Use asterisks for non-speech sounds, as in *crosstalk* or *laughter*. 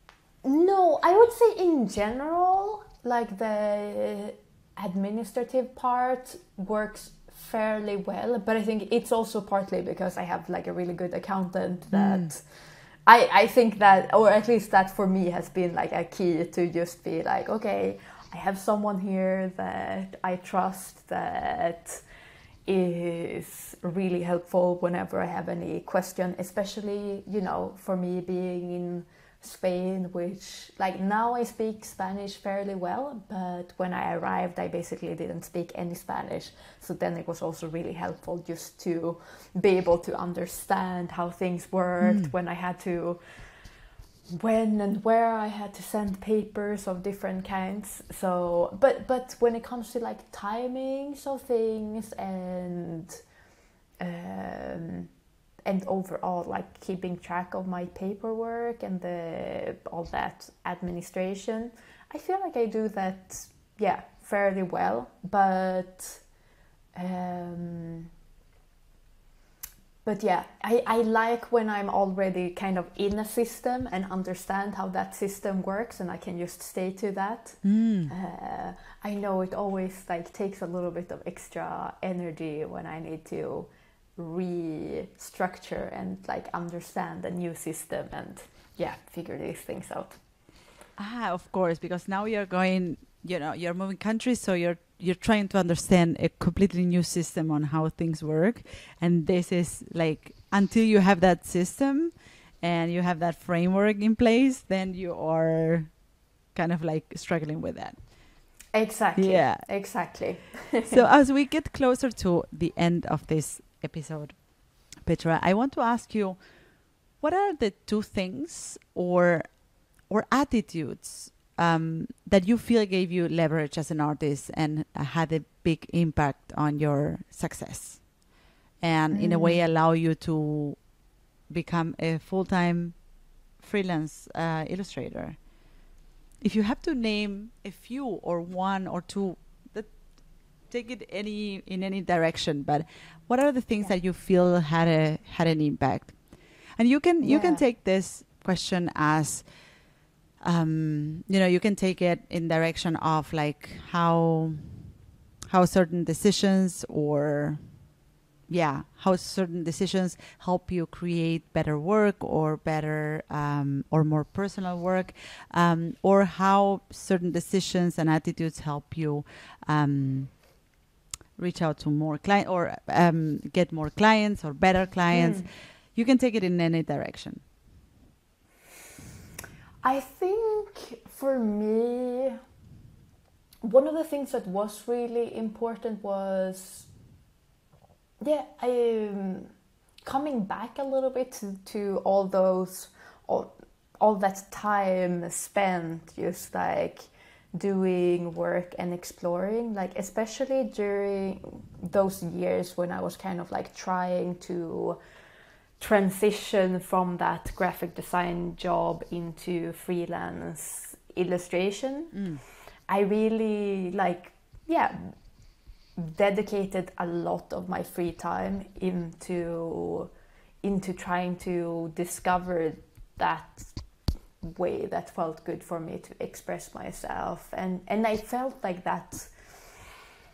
no, I would say in general, like the administrative part works fairly well, but I think it's also partly because I have like a really good accountant that. Mm. I, I think that, or at least that for me has been like a key to just be like, okay, I have someone here that I trust that is really helpful whenever I have any question, especially, you know, for me being in Spain, which like now I speak Spanish fairly well, but when I arrived, I basically didn't speak any Spanish. So then it was also really helpful just to be able to understand how things worked mm. when I had to when and where I had to send papers of different kinds. So, but but when it comes to like timings of things and um, and overall like keeping track of my paperwork and the all that administration, I feel like I do that yeah fairly well. But um, but yeah, I, I like when I'm already kind of in a system and understand how that system works, and I can just stay to that. Mm. Uh, I know it always like takes a little bit of extra energy when I need to restructure and like understand a new system and yeah, figure these things out. Ah, of course, because now you're going, you know, you're moving countries, so you're you're trying to understand a completely new system on how things work and this is like until you have that system and you have that framework in place, then you are kind of like struggling with that. Exactly. Yeah. Exactly. so *laughs* as we get closer to the end of this episode, Petra, I want to ask you, what are the two things or or attitudes um, that you feel gave you leverage as an artist and had a big impact on your success, and mm. in a way Mm. allow you to become a full time freelance uh, illustrator? if you have to name a few or one or two take it any in any direction but what are the things Yeah. that you feel had a had an impact and you can you can take this question as um, you know you can take it in direction of like how how certain decisions or yeah how certain decisions help you create better work or better um, or more personal work um, or how certain decisions and attitudes help you um, reach out to more client or um, get more clients or better clients Mm. you can take it in any direction I think for me, one of the things that was really important was, yeah, I um, coming back a little bit to, to all those, all, all that time spent just like doing work and exploring, like especially during those years when I was kind of like trying to transition from that graphic design job into freelance illustration mm. i really like yeah dedicated a lot of my free time into into trying to discover that way that felt good for me to express myself and and i felt like that